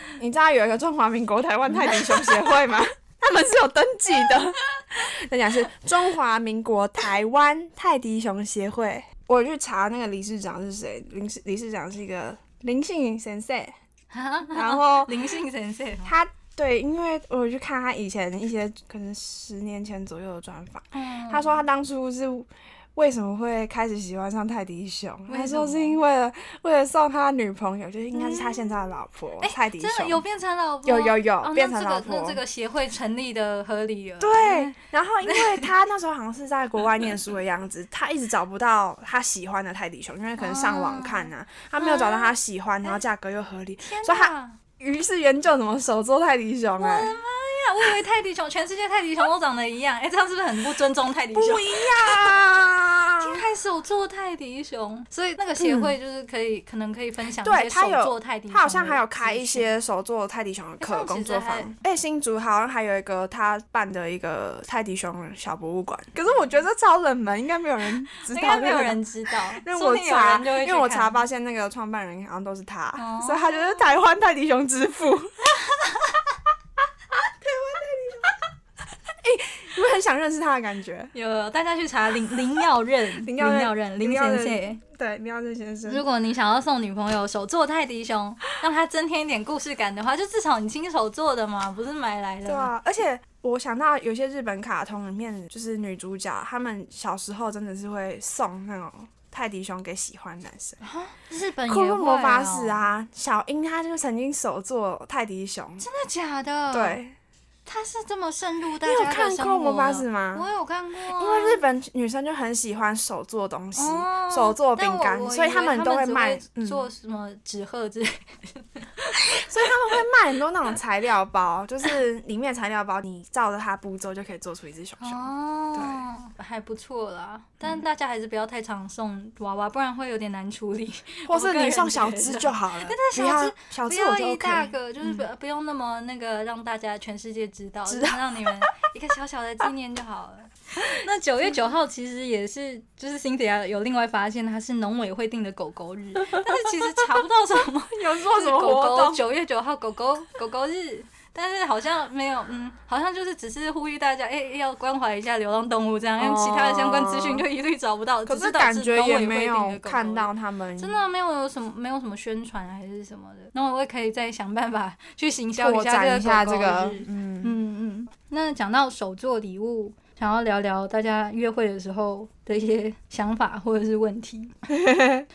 你知道有一个中华民国台湾泰迪熊协会吗？ 他们是有登记的，人家是中华民国台湾泰迪熊协会。我去查那个理事长是谁，林事理事长是一个林姓先 生，然后灵性神社哦，他对，因为我去看他以前一些可能十年前左右的专访，嗯他说他当初是为什么会开始喜欢上泰迪熊？为他什么说是因为了为了送他女朋友，就是应该是他现在的老婆、泰迪嗯哎真的熊。有变成老婆，有有有哦、那变成这个老婆那这个协会成立的合理了。对，然后因为他那时候好像是在国外念书的样子，他一直找不到他喜欢的泰迪熊，因为可能上网看啊，他没有找到他喜欢，哎然后价格又合理，天所以他哪！于是研究怎么手做泰迪熊哎、 哎呀，我以为泰迪熊，全世界泰迪熊都长得一样，哎、这样是不是很不尊重泰迪熊？不一 样。嗯开手做泰迪熊，所以那个协会就是可以，可能可以分享一对些他手有做泰迪熊的资讯。他好像还有开一些手做泰迪熊的诶这课样工其实作坊还，哎、新竹好像还有一个他办的一个泰迪熊小博物馆，可是我觉得这超冷门，应该没有人知应道，该没有人。知道， 因为说我不定有查，人就会因去为我查看，发现那个创办人好像都是他，哦所以他就是台湾泰迪熊之父。台湾 泰迪熊，哎、你们很想认识他的感觉？有大家去查林林耀任， 林林耀任耀任，林林耀任先生。对，廖振先生。如果你想要送女朋友手做泰迪熊，让她增添一点故事感的话，就至少你亲手做的嘛，不是买来的对嘛。啊，而且我想到有些日本卡通里面，就是女主角她们小时候真的是会送那种泰迪熊给喜欢男生，日本《也库会、洛哦、魔法啊使》，啊，小樱她就曾经手做泰迪熊，真的假的？，对，它是这么渗入大你有家的看生过魔活法的。使吗？我有看过啊、因为日本女生就很喜欢手做东西，哦手做但饼我干我，以所以为他们都会会卖，嗯，所做什么纸鹤之类 的。以他们会卖很多那种材料包，就是里面的材料包，你照着它步骤就可以做出一只熊熊。哦，还不错啦，但大家还是不要太常送娃娃，不然会有点难处理。 或是你送小我个人觉只得就好 了，但不小只要小不只哦我要就一 OK 嗯大。个，就是不不用那么那个让大家全世界知道，知就是让你们一个小小的纪念就好 了。那九月九号其实也是，就是 Cynthia 有另外发现，它是农委会定的狗狗日，但是其实查不到什么有做是什么狗活狗 动？九月九号狗狗狗狗日，但是好像没有，嗯，好像就是只是呼吁大家，哎、要关怀一下流浪动物这样，因为其他的相关资讯就一律找不到，哦可只知道感是觉农也委会没定的有狗狗看日到他们真的没有什么没有什么宣传还是什么的，那我也可以再想办法去行销拓展一一下下这这个狗狗个日，嗯，嗯嗯。那讲到手作礼物，想要聊聊大家约会的时候的一些想法或者是问 题。